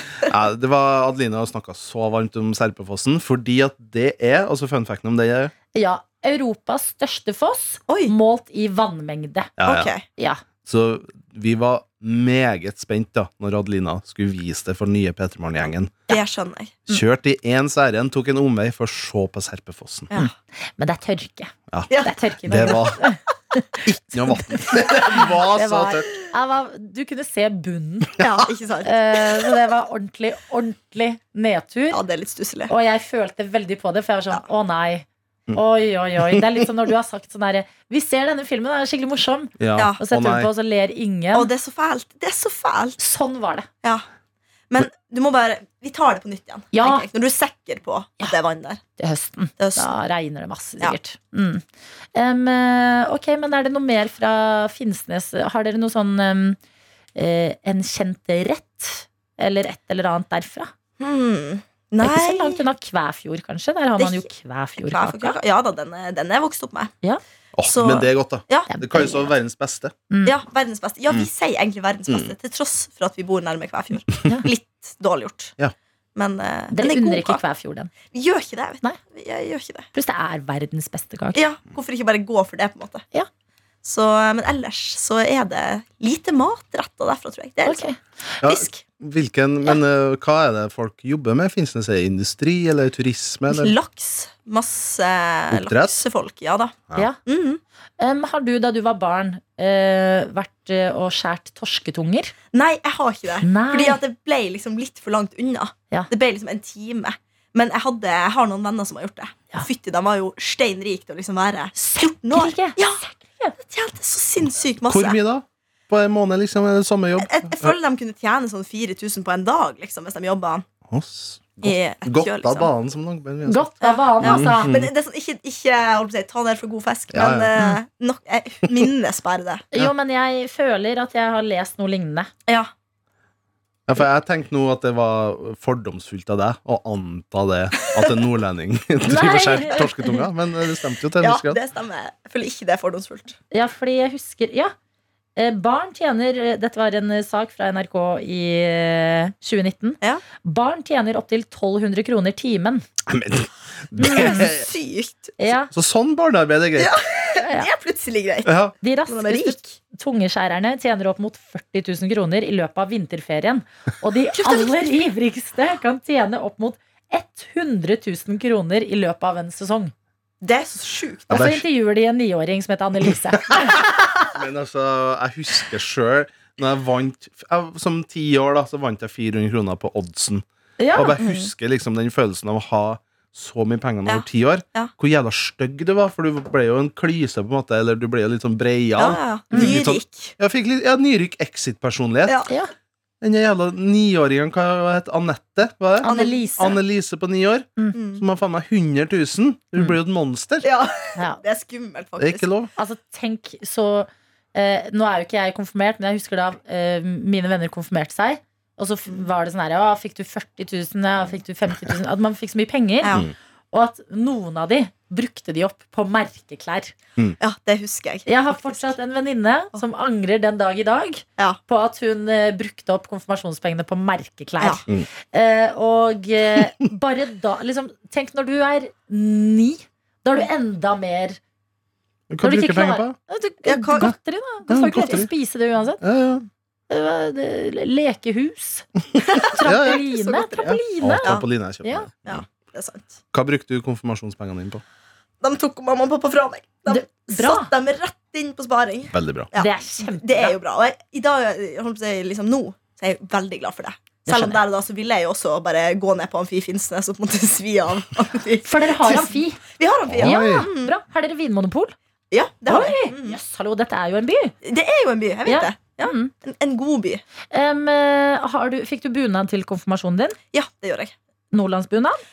Ja, det var Adelina snakka så varmt om Serpefossen, fordi at det er Altså fun facten om det er Ja, Europas største foss Oi, målt i vannmengde. ja, ja. ok. Ja. Så vi var meget spent da Når Adelina skulle vise det for nye Petermann-gjengen. Det skjønner jeg. Mm. Kjørt i ens ærend, tok en omvei for å se på Serpefossen. Mm. Ja. Men det er tørke. Ja. Ja. Det er tørke i Det Norge. var ikke noe vann. Det var Det så var- tørt. Ja, hva- Du kunne se bunnen. Ja, ikke sant? Eh, Så det var ordentlig, ordentlig nedtur. Ja, det er litt stusslig. Og jeg følte veldig på det, for jeg var sånn å nei. Mm. Oi, oi, oi. Det er litt som når du har sagt sånn herre Vi ser denne filmen, den er skikkelig morsom. Ja. Og setter nei. du på, og så ler Å, ingen. det er så fælt. Det er så fælt. Sånn var det. Ja. Men du må bare Vi tar det på nytt igjen. Ja. tenker jeg. Når du er sikker på at det er vann der. Til høsten. Det er Da s- regner det masse, Ja. sikkert. Mm. Em, eh, ok, men er det noe mer fra Finnsnes? Har dere noe sånn em, eh, en kjent rett? Eller et eller annet derfra? hmm. Det Nei. er ikke så langt unna Kvæfjord, kanskje? Der har Det er man jo Hva for Kvæfjordkaka. kaka? Ja da, den er, den er jeg vokst opp med. Åh, Så- men det er godt, da. Ja, Det er Det kan jo stå verdens beste. ja verdens beste. Ja, vi Mm. sier egentlig verdens beste, til tross for at vi bor nærme Kvæfjord. Ja. Litt dårlig gjort. Ja. Men eh, den Dere er god unner ikke kake. Kvæfjord den. Vi gjør ikke det. Nei. Vet du. Jeg gjør ikke det. Pluss det er verdens beste kake. Ja, hvorfor ikke bare gå for det, på en måte. Ja. Så, eh, men ellers så er det lite matretter derfra, tror jeg. Det er Ok. Ja, liksom fisk. hvilken, men eh, hva er det folk jobber med? Finnes det seg industri eller turisme? Eller? Laks. Masse eh, Oppdrett? laksefolk. Ja da. Ja. Ja. Mhm. Um, har du da du var barn eh, vært eh, og skjært torsketunger? Nei, jeg har ikke det. Nei. Fordi at det ble liksom litt for langt unna. Ja. Det ble liksom en time. Men jeg, hadde, jeg har noen venner som har gjort det. Ja. Fytti, de var jo stein rike til å liksom være 14 år. Ikke? Ja, De tjente så sinnssykt masse. Hvor mye da? På en måned, liksom? Er det samme jobb? Jeg, jeg føler de kunne tjene sånn 4000 på en dag liksom, hvis de jobba Oss. i et Godt kjør. av Liksom. banen som langbein. altså. Godt av banen, altså. Men det er sånn, ikke, ikke jeg holdt på å si, ta det her for god fisk, Ja, men eh, nok, jeg minnes bare det. Jo, men jeg føler at jeg har lest noe lignende. Ja, Ja, for jeg tenkte nå at det var fordomsfullt av deg å anta det at en nordlending driver og skjærer torsketunga, men det stemte jo til en ja viss grad. det stemmer. Jeg føler ikke det er fordomsfullt. Ja, fordi jeg husker Ja. Eh, Barn tjener eh, Dette var en eh, sak fra NRK i eh, 2019. Ja. Barn tjener opptil 1200 kroner timen. Men, Sykt. Ja, så sånn barnearbeid er greit. Det er plutselig greit. Ja. De Men han er raskeste tungeskjærerne tjener opp mot 40 000 kroner i løpet av vinterferien. Og de aller ivrigste kan tjene opp mot 100 000 kroner i løpet av en sesong. Det er så sjukt. Og så det er- intervjuer de en niåring som heter Annelise. Men altså, jeg husker sjøl når jeg vant jeg, Som ti år da, så vant jeg 400 kroner på oddsen. Ja, Og jeg bare husker liksom den følelsen av å ha så mye penger når du Ja. var ti år. Ja. Hvor jævla stygg du var, for du ble jo en klyse, på en måte. Eller du ble jo litt sånn Ja, breial. ja. Litt sånn- Nyrik. Jeg fikk litt jeg hadde nyrykk exit-personlighet. Ja. ja. Den jævla niåringen, hva het Anette? Var det? Annelise. Annelise på ni år, Mm. som har faen meg 100 000. Du Mm. blir jo et monster. ja, Ja. det er skummelt, Det er ikke faktisk. lov. Altså, tenk så eh, Nå er jo ikke jeg konfirmert, men jeg husker da eh, mine venner konfirmerte seg. Og så f- var det sånn her Ja, fikk du 40 000? Ja, fikk du 50 000? At man fikk så mye penger. Ja. Og at noen av de brukte de opp på merkeklær. ja, det husker jeg. Jeg har faktisk. fortsatt en venninne som angrer den dag i dag Ja. på at hun eh, brukte opp konfirmasjonspengene på merkeklær. Ja. Mm. Eh, og eh, bare da liksom, Tenk når du er ni. Da er du enda mer Hva Når du ikke bruker du penger på? klarer- Ja, du- Ja, hva- Godteri, da. Du får jo ikke lov til godteri. å spise det uansett. Ja, ja. Det var- det- Lekehus. Ja, ja. Så Trampoline. godt, ja. Trampoline. Å, trampoline, jeg kjøper Ja. det. Ja, det er sant. Hva brukte du konfirmasjonspengene dine på? De tok mamma og pappa fra meg. De Det- bra. satt dem rett inn på sparing. Veldig bra. Ja. Det er Det er kjempebra. jo bra. Og jeg, i dag, jeg holdt på å si, liksom nå, så er jeg veldig glad for det. Selv om der og da så ville jeg jo også bare gå ned på Amfi Finnsnes og på en måte svi av. Amfi. For dere har amfi. Vi har Amfi. Ja, Ja, Oi. bra. Har dere vinmonopol? ja det har vi. Mm. Jøss, hallo, dette er jo en by. Det er jo en by. Jeg vet Ja. det. Ja. Mm. En, en god by. Em, eh, har du, fikk du bunad til konfirmasjonen din? Ja, det gjør jeg. Nordlandsbunad?